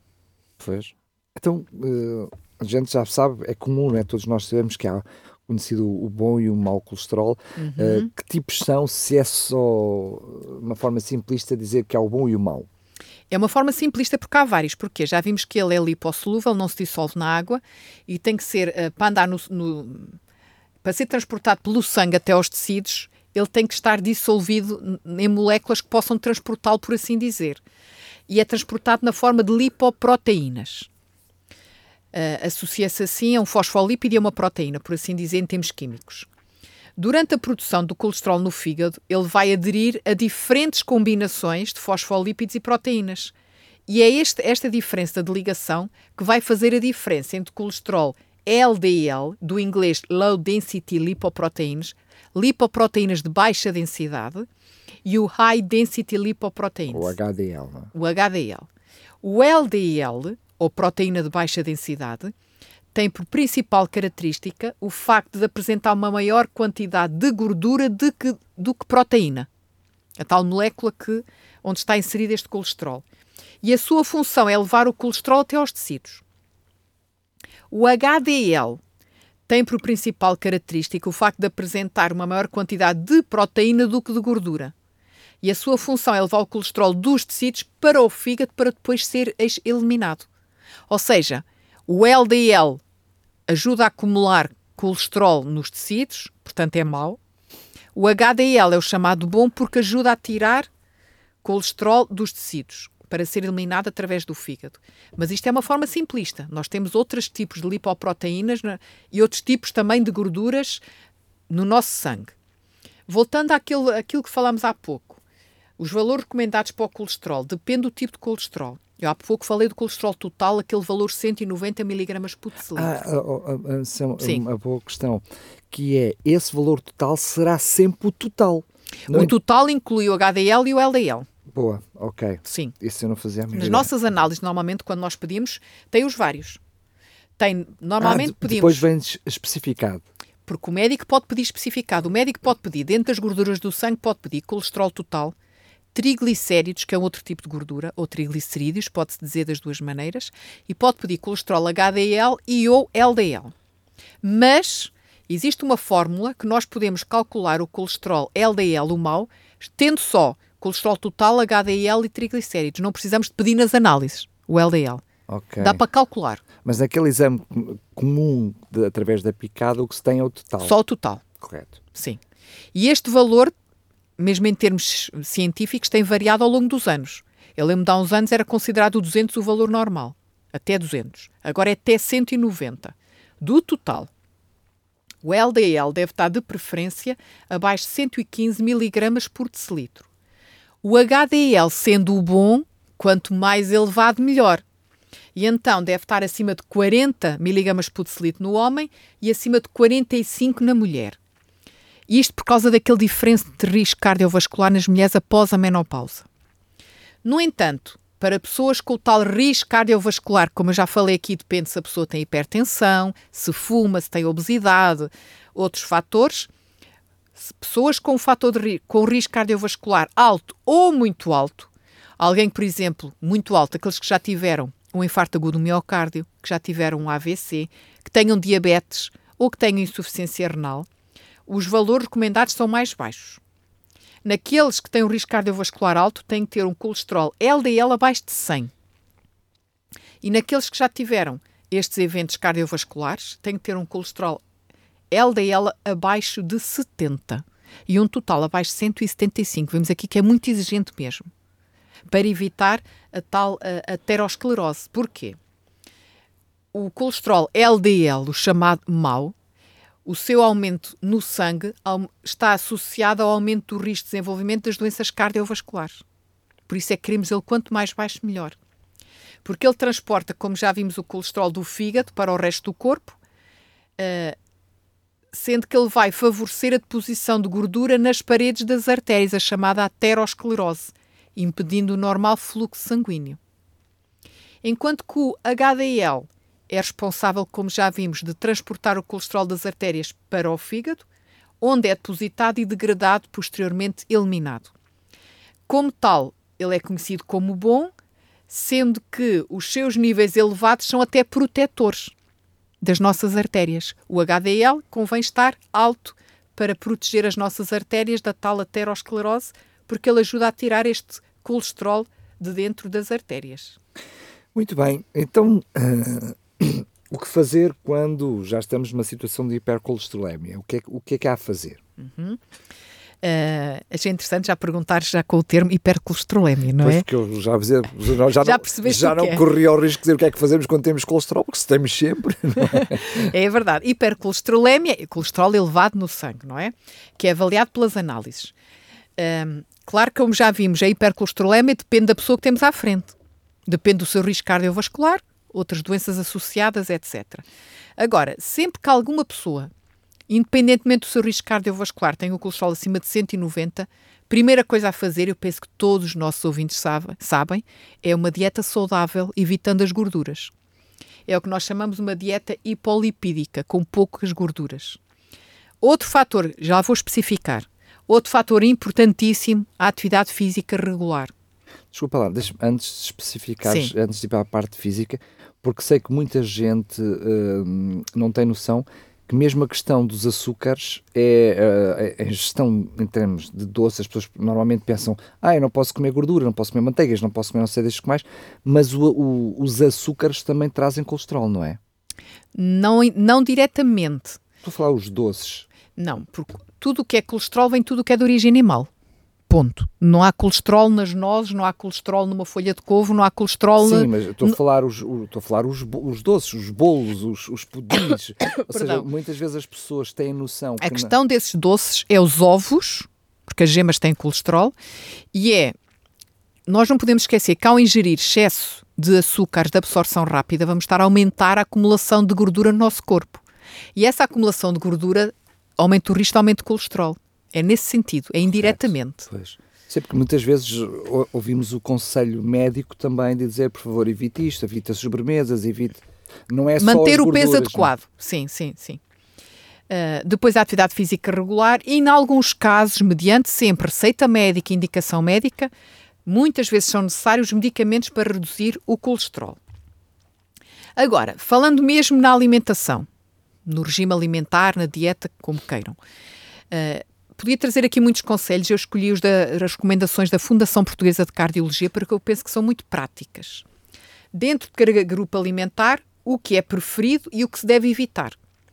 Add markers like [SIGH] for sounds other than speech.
Pois. Então, uh, a gente já sabe, é comum, não é? Todos nós sabemos que há conhecido o bom e o mau colesterol. Uhum. Uh, que tipos são, se é só uma forma simplista dizer que há o bom e o mau? É uma forma simplista porque há vários, porque já vimos que ele é lipossolúvel, não se dissolve na água e tem que ser, uh, para andar no, no, para ser transportado pelo sangue até aos tecidos, ele tem que estar dissolvido em moléculas que possam transportá-lo, por assim dizer. E é transportado na forma de lipoproteínas. Uh, Associa-se assim a um fosfolípido e a uma proteína, por assim dizer, em termos químicos. Durante a produção do colesterol no fígado, ele vai aderir a diferentes combinações de fosfolípidos e proteínas. E é este, esta diferença de ligação que vai fazer a diferença entre colesterol LDL, do inglês Low Density Lipoproteins, lipoproteínas de baixa densidade, e o High Density Lipoproteins. O HDL. É? O HDL. O LDL ou proteína de baixa densidade, tem por principal característica o facto de apresentar uma maior quantidade de gordura de que, do que proteína, a tal molécula que, onde está inserido este colesterol. E a sua função é levar o colesterol até aos tecidos. O HDL tem por principal característica o facto de apresentar uma maior quantidade de proteína do que de gordura. E a sua função é levar o colesterol dos tecidos para o fígado para depois ser eliminado. Ou seja, o LDL ajuda a acumular colesterol nos tecidos, portanto é mau. O HDL é o chamado bom porque ajuda a tirar colesterol dos tecidos para ser eliminado através do fígado. Mas isto é uma forma simplista. Nós temos outros tipos de lipoproteínas né, e outros tipos também de gorduras no nosso sangue. Voltando àquilo, àquilo que falámos há pouco, os valores recomendados para o colesterol depende do tipo de colesterol. Eu há pouco falei do colesterol total, aquele valor 190 miligramas por decilitro. Ah, é uma boa questão, que é, esse valor total será sempre o total. O é? total inclui o HDL e o LDL. Boa, ok. Sim. Isso eu não fazia a Nas nossas análises, normalmente, quando nós pedimos, tem os vários. Tem, normalmente ah, pedimos... Depois vem especificado. Porque o médico pode pedir especificado. O médico pode pedir, dentro das gorduras do sangue, pode pedir colesterol total, triglicéridos, que é um outro tipo de gordura, ou triglicerídeos, pode-se dizer das duas maneiras, e pode pedir colesterol HDL e ou LDL. Mas existe uma fórmula que nós podemos calcular o colesterol LDL, o mau, tendo só colesterol total, HDL e triglicéridos. Não precisamos de pedir nas análises o LDL. Okay. Dá para calcular. Mas naquele exame comum, de, através da picada, o que se tem é o total. Só o total. Correto. Sim. E este valor mesmo em termos científicos, tem variado ao longo dos anos. Eu lembro de há uns anos era considerado o 200 o valor normal, até 200. Agora é até 190. Do total, o LDL deve estar de preferência abaixo de 115 mg por decilitro. O HDL, sendo o bom, quanto mais elevado, melhor. E então deve estar acima de 40 mg por decilitro no homem e acima de 45 na mulher. Isto por causa daquele diferença de risco cardiovascular nas mulheres após a menopausa. No entanto, para pessoas com o tal risco cardiovascular, como eu já falei aqui, depende se a pessoa tem hipertensão, se fuma, se tem obesidade, outros fatores. Pessoas com, fator de, com risco cardiovascular alto ou muito alto, alguém, por exemplo, muito alto, aqueles que já tiveram um infarto agudo do miocárdio, que já tiveram um AVC, que tenham diabetes ou que tenham insuficiência renal, os valores recomendados são mais baixos. Naqueles que têm um risco cardiovascular alto, têm que ter um colesterol LDL abaixo de 100. E naqueles que já tiveram estes eventos cardiovasculares, têm que ter um colesterol LDL abaixo de 70 e um total abaixo de 175. Vemos aqui que é muito exigente mesmo. Para evitar a tal a, aterosclerose. Porquê? O colesterol LDL, o chamado mau, o seu aumento no sangue está associado ao aumento do risco de desenvolvimento das doenças cardiovasculares. Por isso é que queremos ele quanto mais baixo, melhor. Porque ele transporta, como já vimos, o colesterol do fígado para o resto do corpo, uh, sendo que ele vai favorecer a deposição de gordura nas paredes das artérias, a chamada aterosclerose, impedindo o normal fluxo sanguíneo. Enquanto que o HDL é responsável, como já vimos, de transportar o colesterol das artérias para o fígado, onde é depositado e degradado, posteriormente eliminado. Como tal, ele é conhecido como bom, sendo que os seus níveis elevados são até protetores das nossas artérias. O HDL convém estar alto para proteger as nossas artérias da tal aterosclerose, porque ele ajuda a tirar este colesterol de dentro das artérias. Muito bem, então uh, o que fazer quando já estamos numa situação de hipercolesterolemia? O que é, o que, é que há a fazer? Uhum. Uh, achei interessante já perguntar já com o termo hipercolesterolemia, não pois é? Porque eu já, já, já, já, não, já não é. corria o risco de dizer o que é que fazemos quando temos colesterol, porque se temos sempre. É? [LAUGHS] é? verdade. Hipercolesterolemia é colesterol elevado no sangue, não é? Que é avaliado pelas análises. Um, claro que, como já vimos, a hipercolesterolemia depende da pessoa que temos à frente. Depende do seu risco cardiovascular, outras doenças associadas, etc. Agora, sempre que alguma pessoa, independentemente do seu risco cardiovascular, tem o colesterol acima de 190, primeira coisa a fazer, eu penso que todos os nossos ouvintes sabem, sabem é uma dieta saudável, evitando as gorduras. É o que nós chamamos uma dieta hipolipídica, com poucas gorduras. Outro fator, já vou especificar, outro fator importantíssimo, a atividade física regular. Desculpa lá, antes de especificar, antes de ir para a parte física, porque sei que muita gente uh, não tem noção que mesmo a questão dos açúcares é uh, a gestão em termos de doce, as pessoas normalmente pensam, ah, eu não posso comer gordura, não posso comer manteigas, não posso comer não sei das que mais, mas o, o, os açúcares também trazem colesterol, não é? Não, não diretamente. Estou a falar os doces. Não, porque tudo o que é colesterol vem tudo o que é de origem animal. Ponto. Não há colesterol nas nozes, não há colesterol numa folha de couve, não há colesterol. Sim, mas estou a falar os, estou a falar os, os doces, os bolos, os, os pudins. [COUGHS] Ou seja, muitas vezes as pessoas têm noção. Que a questão não... desses doces é os ovos, porque as gemas têm colesterol, e é. Nós não podemos esquecer que ao ingerir excesso de açúcares de absorção rápida, vamos estar a aumentar a acumulação de gordura no nosso corpo. E essa acumulação de gordura aumenta o risco de aumento de colesterol. É nesse sentido, é indiretamente. Pois. Sempre que muitas vezes ouvimos o conselho médico também de dizer, por favor, evite isto, evite as sobremesas, evite. Não é Manter o peso adequado. Não? Sim, sim, sim. Uh, depois a atividade física regular e, em alguns casos, mediante sempre receita médica e indicação médica, muitas vezes são necessários medicamentos para reduzir o colesterol. Agora, falando mesmo na alimentação, no regime alimentar, na dieta, como queiram. Uh, podia trazer aqui muitos conselhos, eu escolhi os da, as recomendações da Fundação Portuguesa de Cardiologia porque eu penso que são muito práticas. Dentro de cada grupo alimentar, o que é preferido e o que se deve evitar.